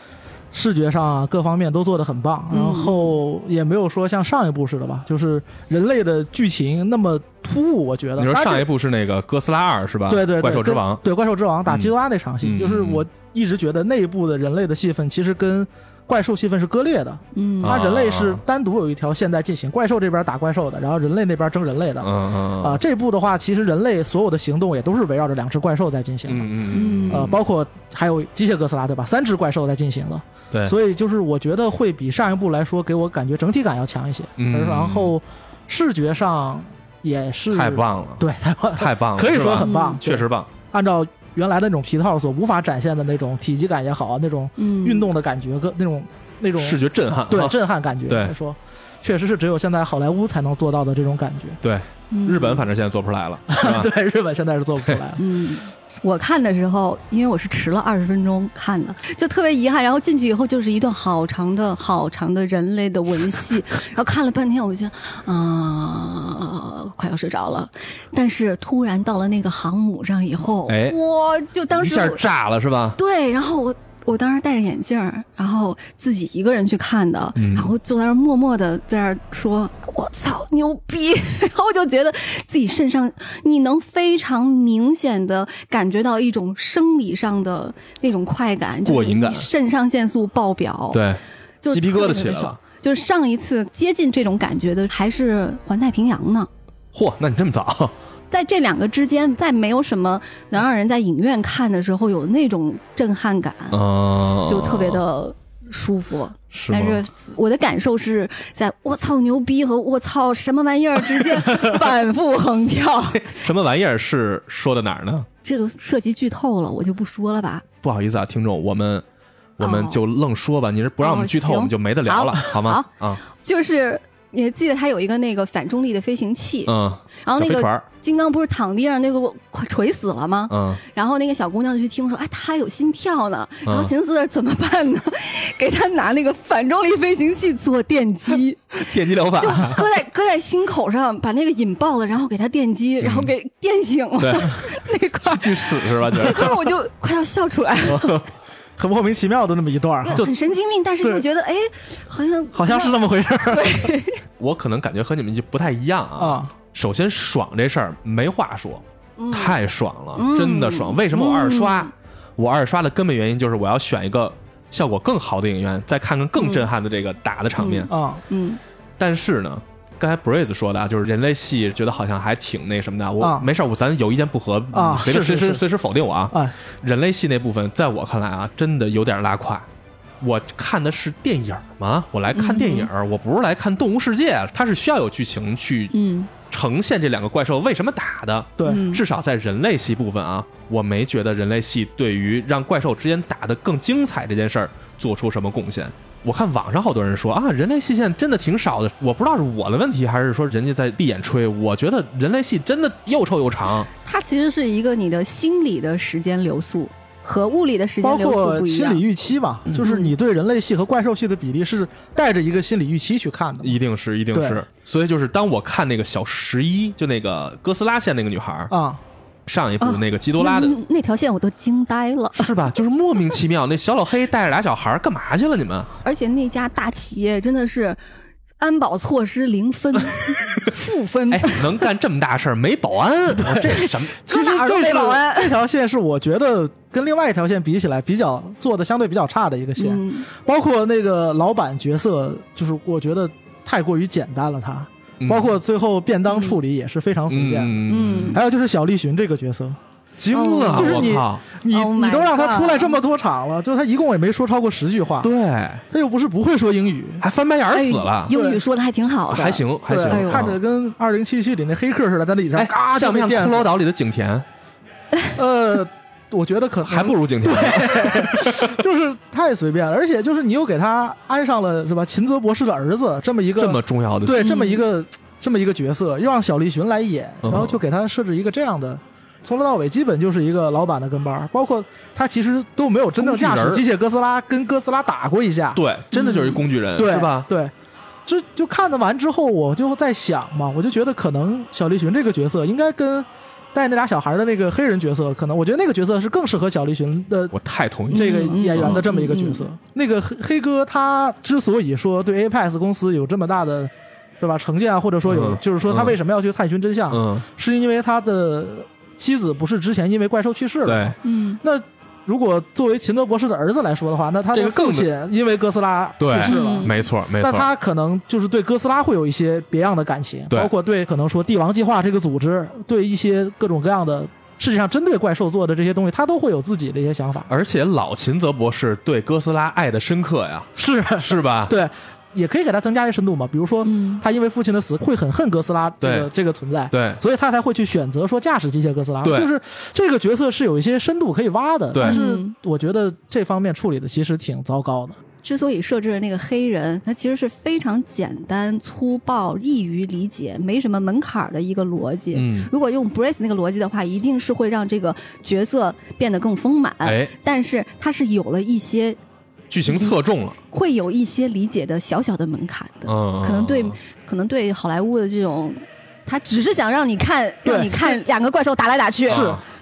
视觉上啊各方面都做得很棒，嗯然后也没有说像上一部似的吧，就是人类的剧情那么突兀，我觉得。你说它这上一部是那个《哥斯拉二》是吧？对对对怪兽之跟王。对怪兽之王打基多拉那场戏，嗯就是我一直觉得那一部的人类的戏份其实跟。怪兽戏份是割裂的，嗯啊它人类是单独有一条线在进行，怪兽这边打怪兽的，然后人类那边争人类的。啊、嗯嗯嗯这部的话，其实人类所有的行动也都是围绕着两只怪兽在进行的。嗯嗯嗯，呃，包括还有机械哥斯拉，对吧？三只怪兽在进行了，对，所以就是我觉得会比上一部来说给我感觉整体感要强一些。嗯而然后视觉上也是太，棒了，对，太棒，太棒了，可以是说吧很棒，嗯对确实棒。按照原来的那种皮套所无法展现的那种体积感也好，那种嗯，运动的感觉跟那种那种视觉震撼，对啊震撼感觉，对来说确实是只有现在好莱坞才能做到的这种感觉。对，嗯日本反正现在做不出来了，是吧 对，日本现在是做不出来了。嗯，我看的时候，因为我是迟了二十分钟看的，就特别遗憾。然后进去以后，就是一段好长的、好长的人类的文 戏，然后看了半天，我就觉得啊、快要睡着了。但是突然到了那个航母上以后，哎我就当一时下我炸了是吧？对，然后我我当时戴着眼镜儿，然后自己一个人去看的，嗯然后就在那儿默默的在那儿说：“我操，牛逼！” 然后就觉得自己身上你能非常明显的感觉到一种生理上的那种快感，就是过瘾感你肾上腺素爆表，，对，就鸡皮疙瘩特别起来爽了。就是上一次接近这种感觉的还是环太平洋呢。嚯，那你这么早，在这两个之间，再没有什么能让人在影院看的时候有那种震撼感。嗯，就特别的舒服。是吗，但是我的感受是在“我操牛逼”和“我操什么玩意儿”之 间反复横跳。什么玩意儿是说的哪儿呢？这个涉及剧透了，我就不说了吧。不好意思啊，听众，我们我们哦就愣说吧，你是不让我们哦剧透，行我们就没得聊了，好吗？啊，就是你还记得他有一个那个反重力的飞行器，嗯，然小后那飞船个儿，金刚不是躺地上那个我快垂死了吗？嗯，然后那个小姑娘就去听说，哎，他还有心跳呢，然后嗯寻思怎么办呢？ 给他拿那个反重力飞行器做电击。电击疗法就，搁在搁在心口上，把那个引爆了，然后给它电击，然后嗯给电醒了、对， 那块儿，去死是吧？就是那块儿我就快要笑出来哦了， 很莫名其妙的那么一段儿哈，很神经病，但是又对觉得哎，好像好像是那么回事 儿我可能感觉和你们就不太一样啊。啊。首先，爽这事儿没话说，嗯太爽了，嗯真的爽。为什么我二刷？嗯我二刷的根本原因就是我要选一个效果更好的影院，再看看更震撼的这个打的场面。啊，嗯但是呢，刚才 Breeze 说的啊，就是人类系觉得好像还挺那什么的。我、啊没事儿，我咱有意见不合，啊你随时是随是时是随时否定我啊。哎，人类系那部分，在我看来啊，真的有点拉胯。我看的是电影嘛，我来看电影，我不是来看《动物世界》，它是需要有剧情去嗯呈现这两个怪兽为什么打的。对，嗯至少在人类系部分啊，我没觉得人类系对于让怪兽之间打得更精彩这件事儿做出什么贡献。我看网上好多人说啊，人类系现在真的挺少的，我不知道是我的问题还是说人家在闭眼吹。我觉得人类系真的又臭又长，它其实是一个你的心理的时间流速和物理的时包间流速括不一心理样。嗯预期嘛，就是你对人类系和怪兽系的比例是带着一个心理预期去看的嘛一定是一定对是。所以就是当我看那个小十一，就那个哥斯拉线那个女孩儿，啊。上一部那个基多拉的，嗯那条线我都惊呆了，是吧？就是莫名其妙，那小老黑带着俩小孩儿干嘛去了？你们？而且那家大企业真的是安保措施零 分，负嗯分。哎，能干这么大事儿没保安，我这是什么？ 其实搁哪儿都这没是保安 这条线是我觉得跟另外一条线比起来，比较做的相对比较差的一个线，嗯包括那个老板角色，就是我觉得太过于简单了他，嗯包括最后便当处理也是非常随便。嗯嗯还有就是小栗旬这个角色，惊了了，就是你我靠，你、 Oh my 你都让他出来这么多场了，就他一共也没说超过十句话，对，他又不是不会说英语，还翻白眼儿哎死了，英语说的还挺好的，还行还对哎行，呦看着跟《二零七七》里那黑客似的，在那里头哎，嘎就像不被像电骷死髅岛里的景甜？呃，我觉得可能还不如景嗯甜，哎就是太随便了，而且就是你又给他安上了是吧？秦泽博士的儿子这么一个这么重要的对嗯这么一个、这么一个角色，又让小栗旬来演，嗯然后就给他设置一个这样的。从头到尾基本就是一个老板的跟班儿，包括他其实都没有真正驾驶工具机械哥斯拉，跟哥斯拉打过一架，对，真的就是一工具人，嗯对呃是吧？对，这就看的完之后，我就在想嘛，我就觉得可能小栗旬这个角色应该跟带那俩小孩的那个黑人角色，可能我觉得那个角色是更适合小栗旬的我太同意，这个嗯演员的这么一个角色。嗯那个黑黑哥他之所以说对 Apex 公司有这么大的，对吧成见啊，或者说有，嗯就是说他为什么要去探寻真相，嗯，是因为他的妻子不是之前因为怪兽去世了对吗？，嗯那如果作为秦德博士的儿子来说的话，那他这的个更父亲因为哥斯拉去对世了。嗯没错没那错，他可能就是对哥斯拉会有一些别样的感情，对包括对可能说帝王计划这个组织，对一些各种各样的世界上针对怪兽做的这些东西，他都会有自己的一些想法。而且老秦泽博士对哥斯拉爱的深刻呀，是，是吧？对，也可以给他增加一些深度嘛。比如说嗯，他因为父亲的死会很恨哥斯拉这个对这个存在，对所以他才会去选择说驾驶机械哥斯拉。对就是这个角色是有一些深度可以挖的，对但是嗯我觉得这方面处理的其实挺糟糕的。之所以设置了那个黑人，它其实是非常简单、粗暴、易于理解、没什么门槛儿的一个逻辑。嗯如果用 Brace 那个逻辑的话，一定是会让这个角色变得更丰满。呃哎，但是它是有了一些，剧情侧重了，会有一些理解的小小的门槛的。嗯，可能对嗯，可能对好莱坞的这种，他只是想让你看，对让你看两个怪兽打来打去。啊是